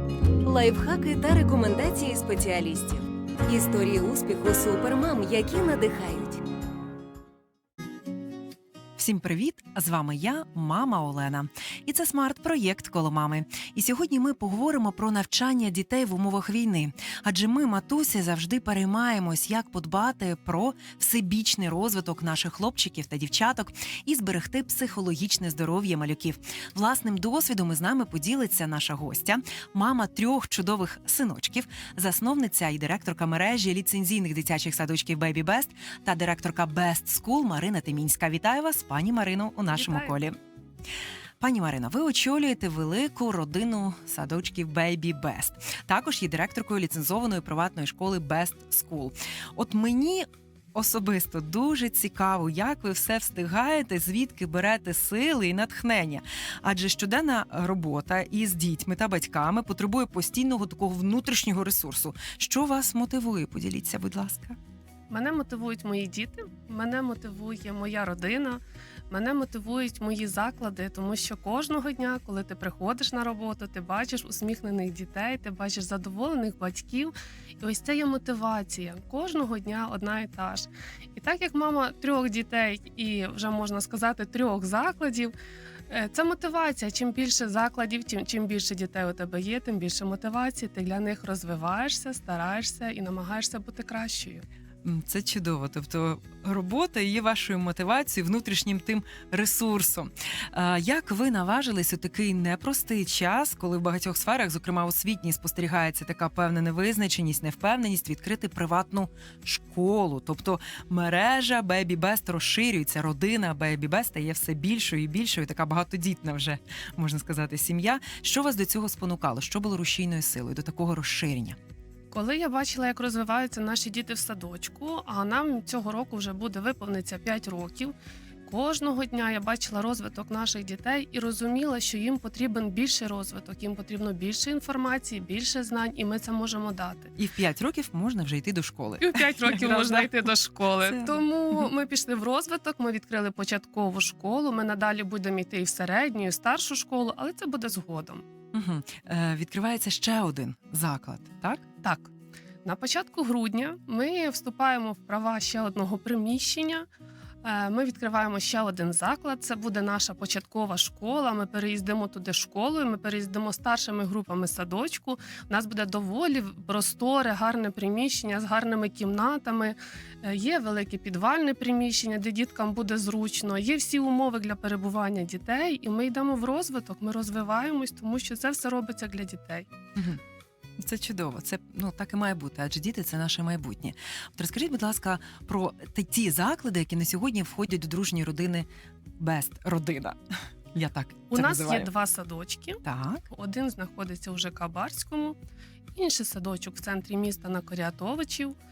Лайфхаки та рекомендації спеціалістів. Історії успіху супермам, які надихають. Всім привіт! З вами я, мама Олена. І це смарт-проєкт коло мами. І сьогодні ми поговоримо про навчання дітей в умовах війни. Адже ми, матусі, завжди переймаємось, як подбати про всебічний розвиток наших хлопчиків та дівчаток і зберегти психологічне здоров'я малюків. Власним досвідом із нами поділиться наша гостя, мама трьох чудових синочків, засновниця і директорка мережі ліцензійних дитячих садочків Baby Best та директорка Best School Марина Тимінська. Вітаю вас, пані Марино, у нашому Вітаю. колі. Пані Марино, ви очолюєте велику родину садочків Baby Best. Також є директоркою ліцензованої приватної школи Best School. От мені особисто дуже цікаво, як ви все встигаєте, звідки берете сили і натхнення. Адже щоденна робота із дітьми та батьками потребує постійного такого внутрішнього ресурсу. Що вас мотивує? Поділіться, будь ласка. Мене мотивують мої діти, мене мотивує моя родина, мене мотивують мої заклади, тому що кожного дня, коли ти приходиш на роботу, ти бачиш усміхнених дітей, ти бачиш задоволених батьків. І ось це є мотивація. Кожного дня одна і та ж. І так як мама трьох дітей і вже можна сказати трьох закладів. е, Це мотивація. Чим більше закладів, тим чим більше дітей у тебе є, тим більше мотивації. Ти для них розвиваєшся, стараєшся і намагаєшся бути кращою. Це чудово. Тобто робота є вашою мотивацією, внутрішнім тим ресурсом. Як ви наважились у такий непростий час, коли в багатьох сферах, зокрема освітній, спостерігається така певна невизначеність, невпевненість, відкрити приватну школу? Тобто мережа Baby Best розширюється, родина Baby Best стає все більшою і більшою, така багатодітна вже можна сказати, сім'я. Що вас до цього спонукало? Що було рушійною силою до такого розширення? Коли я бачила, як розвиваються наші діти в садочку, а нам цього року вже буде виповниться 5 років. Кожного дня я бачила розвиток наших дітей і розуміла, що їм потрібен більший розвиток, їм потрібно більше інформації, більше знань, і ми це можемо дати. І в 5 років можна вже йти до школи. І в 5 років можна йти до школи. Це- Тому ми пішли в розвиток. Ми відкрили початкову школу. Ми надалі будемо йти і в середню, і в старшу школу, але це буде згодом. Угу. Е, відкривається ще один заклад, так? Так, на початку грудня ми вступаємо в права ще одного приміщення. Е, Ми відкриваємо ще один заклад. Це буде наша початкова школа. Ми переїздимо туди школою. Ми переїздимо старшими групами садочку. У нас буде доволі просторе, гарне приміщення з гарними кімнатами. Е, Є велике підвальне приміщення, де діткам буде зручно. Є всі умови для перебування дітей, і ми йдемо в розвиток. Ми розвиваємось, тому що це все робиться для дітей. Це чудово. Це ну так і має бути, адже діти це наше майбутнє. От розкажіть, будь ласка, про ті- ті заклади, які на сьогодні входять до дружньої родини Бест родина. Я так У це нас називаю. є два садочки. Так. Один знаходиться у ЖК Барському, інший садочок в центрі міста на Корятовичів.